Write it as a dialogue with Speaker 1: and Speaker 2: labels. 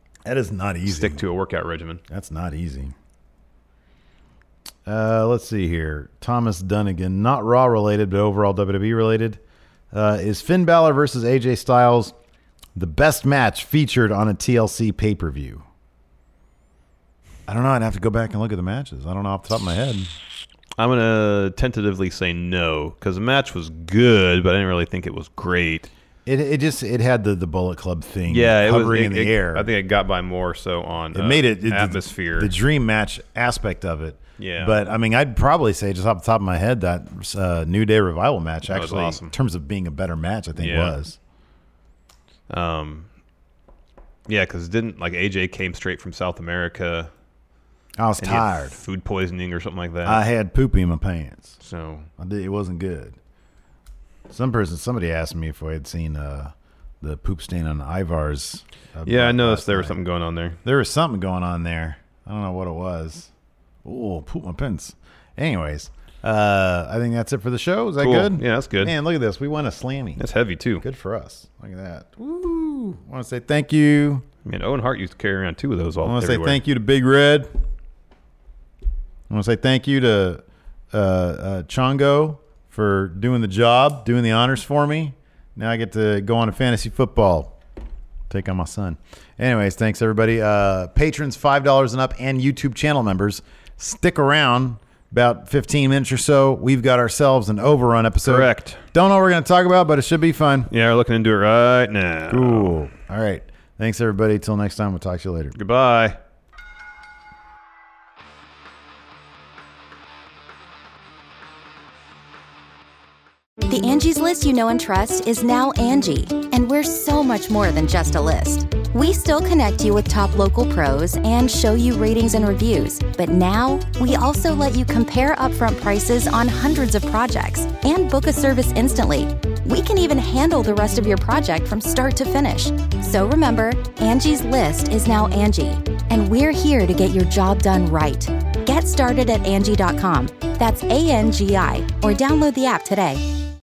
Speaker 1: That is not easy.
Speaker 2: stick to a workout regimen.
Speaker 1: That's not easy. Uh, let's see here. Thomas Dunnigan, not Raw related, but overall WWE related. Uh, is Finn Balor versus AJ Styles the best match featured on a TLC pay per view? I don't know. I'd have to go back and look at the matches. I don't know off the top of my head.
Speaker 2: I'm gonna tentatively say no because the match was good, but I didn't really think it was great.
Speaker 1: It, it just it had the, the Bullet Club thing
Speaker 2: Yeah, it was
Speaker 1: hovering
Speaker 2: it-
Speaker 1: in the
Speaker 2: it-
Speaker 1: air.
Speaker 2: I think it got by more so on
Speaker 1: it
Speaker 2: uh,
Speaker 1: made it, it- the-
Speaker 2: atmosphere.
Speaker 1: the, dream match aspect of it.
Speaker 2: Yeah.
Speaker 1: but I mean, I'd probably say just off the top of my head that uh, New Day revival match
Speaker 2: That was
Speaker 1: actually,
Speaker 2: awesome.
Speaker 1: in terms of being a better match, I think
Speaker 2: Yeah.
Speaker 1: was.
Speaker 2: um, yeah, because didn't like AJ came straight from South America.
Speaker 1: I was
Speaker 2: and he had
Speaker 1: tired.
Speaker 2: Food poisoning or something like that.
Speaker 1: I had poopy in my pants.
Speaker 2: so
Speaker 1: I did, it wasn't good. Some person, somebody asked me if I had seen uh, the poop stain on Ivar's. uh,
Speaker 2: yeah, I
Speaker 1: butt
Speaker 2: noticed
Speaker 1: last
Speaker 2: there was
Speaker 1: night.
Speaker 2: something going on there.
Speaker 1: There was something going on there. I don't know what it was. Oh, poop my pants. Anyways, uh, I think that's it for the show. Is that
Speaker 2: Cool.
Speaker 1: good?
Speaker 2: Yeah, that's good.
Speaker 1: Man, look at this. We won a slammy.
Speaker 2: That's heavy too.
Speaker 1: Good for us. Look at that. Woo! I want to say thank you.
Speaker 2: I mean, Owen Hart used to carry around two of those all.
Speaker 1: I want to say
Speaker 2: everywhere.
Speaker 1: thank you to Big Red. I want to say thank you to uh, uh, Chongo for doing the job, doing the honors for me. Now I get to go on to fantasy football. Take on my son. Anyways, thanks everybody. Uh, patrons five dollars and up, and YouTube channel members, stick around. About fifteen minutes or so, we've got ourselves an overrun episode.
Speaker 2: Correct.
Speaker 1: Don't know what we're going to talk about, but it should be fun.
Speaker 2: Yeah, we're looking into it right now.
Speaker 1: Cool. All right. Thanks everybody. Till next time, we'll talk to you later.
Speaker 2: Goodbye.
Speaker 3: The Angie's list you know and trust is now Angie, and we're so much more than just a list. We still connect you with top local pros and show you ratings and reviews, but now we also let you compare upfront prices on hundreds of projects and book a service instantly. We can even handle the rest of your project from start to finish. So remember, Angie's list is now Angie, and we're here to get your job done right. Get started at Angie.com. That's A N G I, or download the app today.